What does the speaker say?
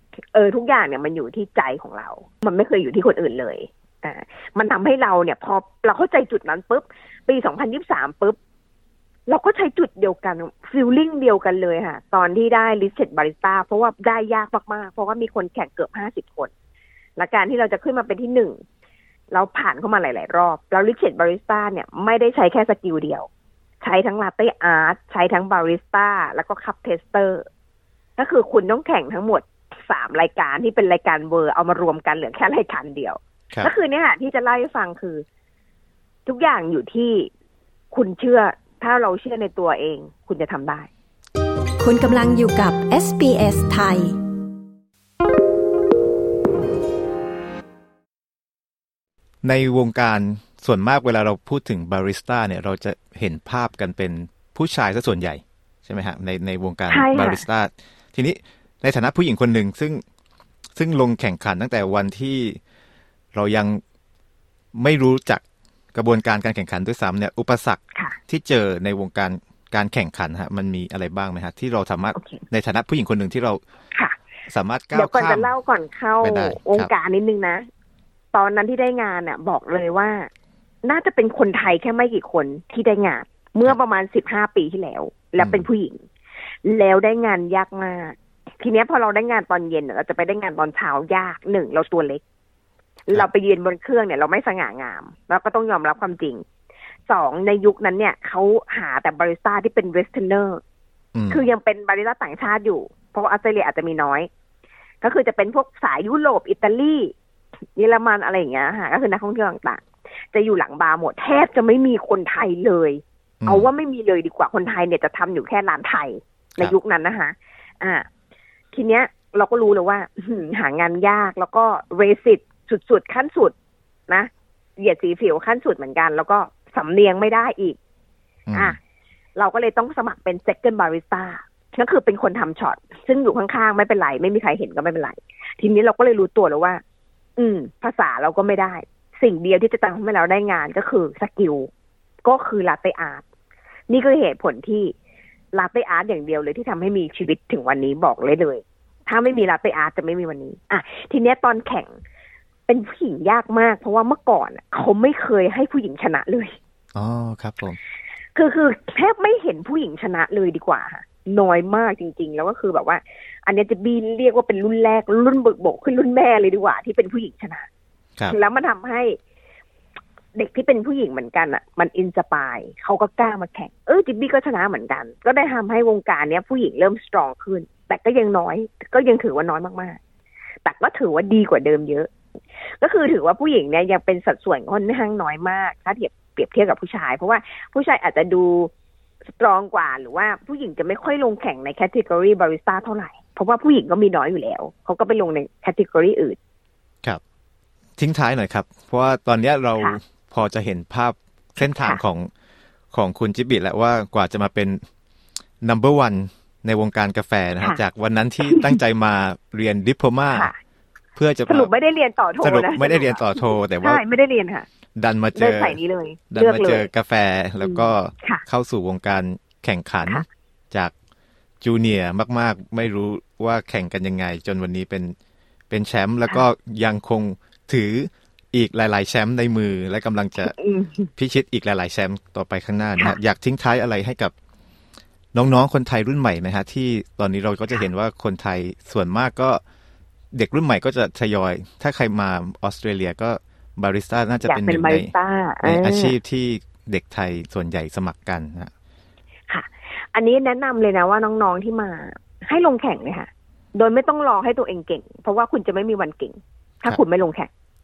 เออทุกอย่างเนี่ยมันอยู่ที่ใจของเรา มันไม่เคยอยู่ที่คนอื่นเลยอ่ามันทำให้เราเนี่ย พอเราเข้าใจจุดนั้นปุ๊บปี2023ปุ๊บ เราก็ใช้จุดเดียวกันฟิลลิ่งเดียวกันเลยค่ะ ตอนที่ได้ลิสเ e ตบาริสต้าเพราะว่าได้ยากมากๆ เพราะว่ามีคนแข่งเกือบห้าสิบคน และการที่เราจะขึ้นมาเป็นที่หนึ่งเราผ่านเข้ามาหลาย ๆ รอบแล้วลิสเ e ตบาริสต้าเนี่ยไม่ได้ใช้แค่สกิลเดียว ใช้ทั้งลาเต้อาร์ตใช้ทั้งบาริสต้าแล้วก็คัพเทสเตอร์ก็คือคุณต้องแข่งทั้งหมดสามรายการที่เป็นรายการเวอร์เอามารวมกันเหลือแค่รายการเดียวครับก็คือเนี่ยค่ะที่จะเล่าให้ฟังคือ ทุกอย่างอยู่ที่คุณเชื่อ ถ้าเราเชื่อในตัวเอง คุณจะทำได้ คุณกำลังอยู่กับ SBS ไทย ในวงการส่วนมากเวลาเราพูดถึงบาริสต้าเนี่ยเราจะเห็นภาพกันเป็นผู้ชายซะส่วนใหญ่ ใช่ไหมฮะในในวงการใช่ค่ะบาริสต้าทีนี้ในฐานะผู้หญิงคนหนึ่งซึ่งซึ่งลงแข่งขันตั้งแต่วันที่เรายังไม่รู้จัก กระบวนการการแข่งขันด้วยซ้ำเนี่ยอุปสรรคค่ะที่เจอในวงการการแข่งขันฮะมันมีอะไรบ้างไหมฮะที่เราสามารถโอเคในฐานะผู้หญิงคนหนึ่งที่เราค่ะสามารถก้าเดี๋ยววก่อนข้ามจะเล่าก่อนเข้าไปได้วงการนิดนึงนะ ตอนนั้นที่ได้งานน่ะบอกเลยว่า น่าจะเป็นคนไทยแค่ไม่กี่คนที่ได้งาน เมื่อประมาณสิบห้าปีที่แล้ว แล้วเป็นผู้หญิง แล้วได้งานยากมาก ทีเนี้ยพอเราได้งานตอนเย็นน่ะเราจะไปได้งานตอนเช้ายากหนึ่งเราตัวเล็ก เราไปยืนบนเครื่องเนี่ยเราไม่สง่างามแล้วก็ต้องยอมรับความจริงสองในยุคนั้นเนี่ยเขาหาแต่บาริสต้าที่เป็นเวสเทอร์เนอร์มคือยังเป็นบาริสต้าต่างชาติอยู่ เพราะว่าออสเตรเลียอาจจะมีน้อย ก็คือจะเป็นพวกสายยุโรปอิตาลีเยอรมันอะไรอย่างเงี้ยค่ะก็คือนักท่องเที่ยวต่างๆ จะอยู่หลังบาร์หมดแทบจะไม่มีคนไทยเลยมเอาว่าไม่มีเลยดีกว่าคนไทยเนี่ยจะทำอยู่แค่ร้านไทยในครับยุคนั้นนะคะ อ่า ทีเนี้ยเราก็รู้เลยว่าอื้อหือหางานยากแล้วก็เรสิต สุดๆขั้นสุดนะเหยียดสีผิวขั้นสุดเหมือนกัน แล้วก็สำเนียงไม่ได้อีกมอะเราก็เลยต้องสมัครเป็น second barista ก็คือเป็นคนทำช็อต ซึ่งอยู่ข้างๆ ไม่เป็นไร ไม่มีใครเห็นก็ไม่เป็นไร ทีนี้เราก็เลยรู้ตัวแล้วว่า อืม ภาษาเราก็ไม่ได้ สิ่งเดียวที่จะทำให้เราได้งานก็คือสกิล ก็คือลาเต้อาร์ตนี่คือเหตุผลที่ลาเต้อาร์ตอย่างเดียวเลยที่ทำให้มีชีวิตถึงวันนี้บอกเลยเลย ถ้าไม่มีลาเต้อาร์ตจะไม่มีวันนี้ อะ ทีเนี้ยตอนแข่ง เป็นผู้หญิงยากมาก เพราะว่าเมื่อก่อนอะเขาไม่เคยให้ผู้หญิงชนะเลยอ๋อครับผมคือคือแทบไม่เห็นผู้หญิงชนะเลยดีกว่าค่ะน้อยมากจริง ๆ แล้วก็คือแบบว่า อันเนี้ยจะบีเรียกว่าเป็นรุ่นแรกรุ่นเบิกโบกขึ้นรุ่นแม่เลยดีกว่า ที่เป็นผู้หญิงชนะครับแล้วมันทำให้ เด็กที่เป็นผู้หญิงเหมือนกันอะ มันอินสปายเขาก็กล้ามาแข่งเออจิบบี้ก็ชนะเหมือนกัน ก็ได้ทำให้วงการเนี้ยผู้หญิงเริ่มสตรองขึ้น แต่ก็ยังน้อย ก็ยังถือว่าน้อยมากๆ แต่ก็ถือว่าดีกว่าเดิมเยอะ ก็คือถือว่าผู้หญิงเนี่ยยังเป็นสัดส่วนค่อนข้างน้อยมาก ถ้าเทียบเปรียบเทียบกับผู้ชาย เพราะว่าผู้ชายอาจจะดูสตรองกว่าหรือว่าผู้หญิงจะไม่ค่อยลงแข่งในแคตตากรีบาริสต้าเท่าไหร่ เพราะว่าผู้หญิงก็มีน้อยอยู่แล้วเขาก็ไปลงในแคตตากรีอื่นทิ้งท้ายหน่อยครับ เพราะว่าตอนเนี้ยเราค่ะพอจะเห็นภาพเส้นทางค่ะของของคุณจิบบิแล้วว่ากว่าจะมาเป็น number one ในวงการกาแฟนะครับค่ะจากวันนั้นที่ตั้งใจมาเรียนดิปโ o มาค่ะ เพื่อจะสรุปไม่ได้เรียนต่อโทสรุปนะไม่ได้เรียนต่อโท แต่ว่าใช่ไม่ได้เรียนค่ะ ดันมาเจเลือกอใส่นี้เลยดันเลือกมาเลเจอยกาแฟแล้วก็ค่ะเข้าสู่วงการแข่งขันค่ะจากจูเนียร์มาก ๆ ไม่รู้ว่าแข่งกันยังไง จนวันนี้เป็นเป็นแชมป์แล้วก็ยังคงถืออีกหลาย ๆ แชมป์ในมือ และกำลังจะอืมพิชิตอีกหลาย ๆ แชมป์ต่อไปข้างหน้านะฮะค่ะอยากทิ้งท้ายอะไรให้กับน้อง ๆ คนไทยรุ่นใหม่ไหมฮะ ที่ตอนนี้เราก็จะเห็นว่าคนไทยส่วนมากก็ เด็กรุ่นใหม่ก็จะทยอย ถ้าใครมาออสเตรเลียก็บาริสต้าน่าจะอยากเป็นหเป็นนึ่งบาในริสต้าในอาเชีพที่เด็กไทยส่วนใหญ่สมัครกันนะอันนี้แนะนำเลยนะว่าน้องๆที่มาให้ลงแข่งเลยค่ะ โดยไม่ต้องรอให้ตัวเองเก่ง เพราะว่าคุณจะไม่มีวันเก่ง ถ้าครับคุณไม่ลงแข่ง